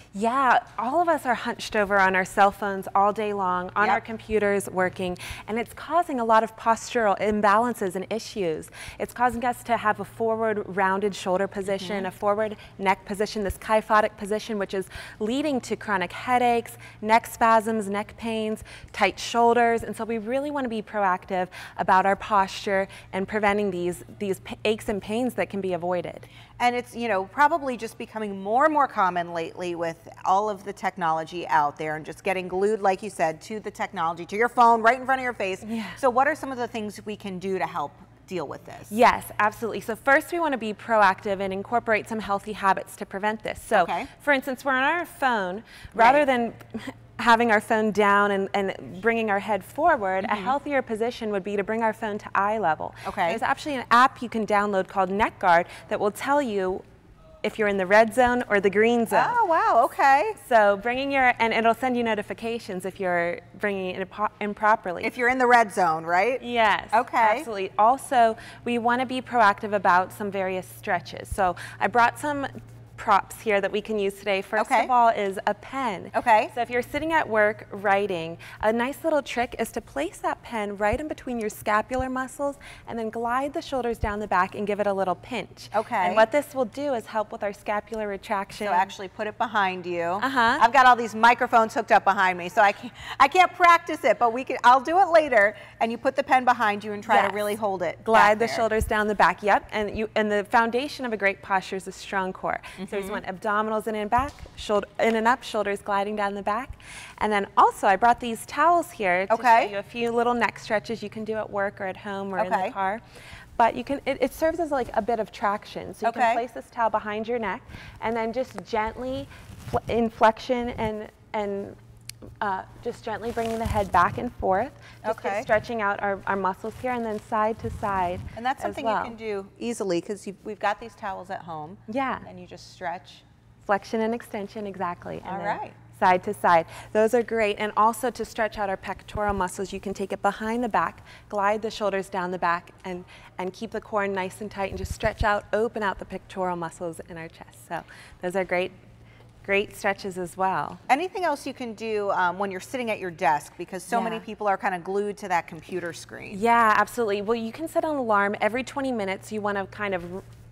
Yeah, all of us are hunched over on our cell phones all day long, on yep. our computers working, and it's causing a lot of postural imbalances and issues. It's causing us to have a forward rounded shoulder position, mm -hmm. a forward neck position, this kyphotic position, which is leading to chronic headaches, neck spasms, neck pains, tight shoulders, and so we really want to be proactive about our posture and preventing these, these aches and pains that can be avoided. And it's, you know, probably just becoming more and more common lately with all of the technology out there and just getting glued, like you said, to the technology, to your phone, right in front of your face. Yeah. So what are some of the things we can do to help deal with this? Yes, absolutely. So first we want to be proactive and incorporate some healthy habits to prevent this. So okay. for instance, we're on our phone, rather right. than having our phone down and, and bringing our head forward, mm -hmm. a mm-hmm. healthier position would be to bring our phone to eye level. Okay. There's actually an app you can download called NeckGuard that will tell you if you're in the red zone or the green ah, zone. Oh, wow, okay. So bringing your, and it'll send you notifications if you're bringing it improperly. If you're in the red zone, right? Yes. Okay. Absolutely. Also, we want to be proactive about some various stretches. So I brought some props here that we can use today. First okay. of all is a pen. Okay. So if you're sitting at work writing, a nice little trick is to place that pen right in between your scapular muscles and then glide the shoulders down the back and give it a little pinch. Okay. And what this will do is help with our scapular retraction. So actually put it behind you. Uh-huh. I've got all these microphones hooked up behind me, so I can't, I can't practice it, but we can, I'll do it later. And you put the pen behind you and try yes. to really hold it. Glide the there. shoulders down the back, yep. And, you, and the foundation of a great posture is a strong core. Mm -hmm. So there's mm-hmm. want abdominals in and back, shoulder, in and up, shoulders gliding down the back. And then also I brought these towels here to okay. show you a few little neck stretches you can do at work or at home or okay. in the car. But you can, it, it, serves as like a bit of traction. So you okay. can place this towel behind your neck and then just gently, in flexion and, and uh, just gently bringing the head back and forth, just okay. stretching out our, our muscles here, and then side to side. And that's something well. you can do easily because we've got these towels at home. Yeah. And you just stretch. Flexion and extension, exactly. All right side to side. Those are great. And also to stretch out our pectoral muscles, you can take it behind the back, glide the shoulders down the back, and, and keep the core nice and tight, and just stretch out, open out the pectoral muscles in our chest. So those are great great stretches as well. Anything else you can do um, when you're sitting at your desk because so yeah. many people are kind of glued to that computer screen? Yeah, absolutely. Well, you can set an alarm every 20 minutes. You want to kind of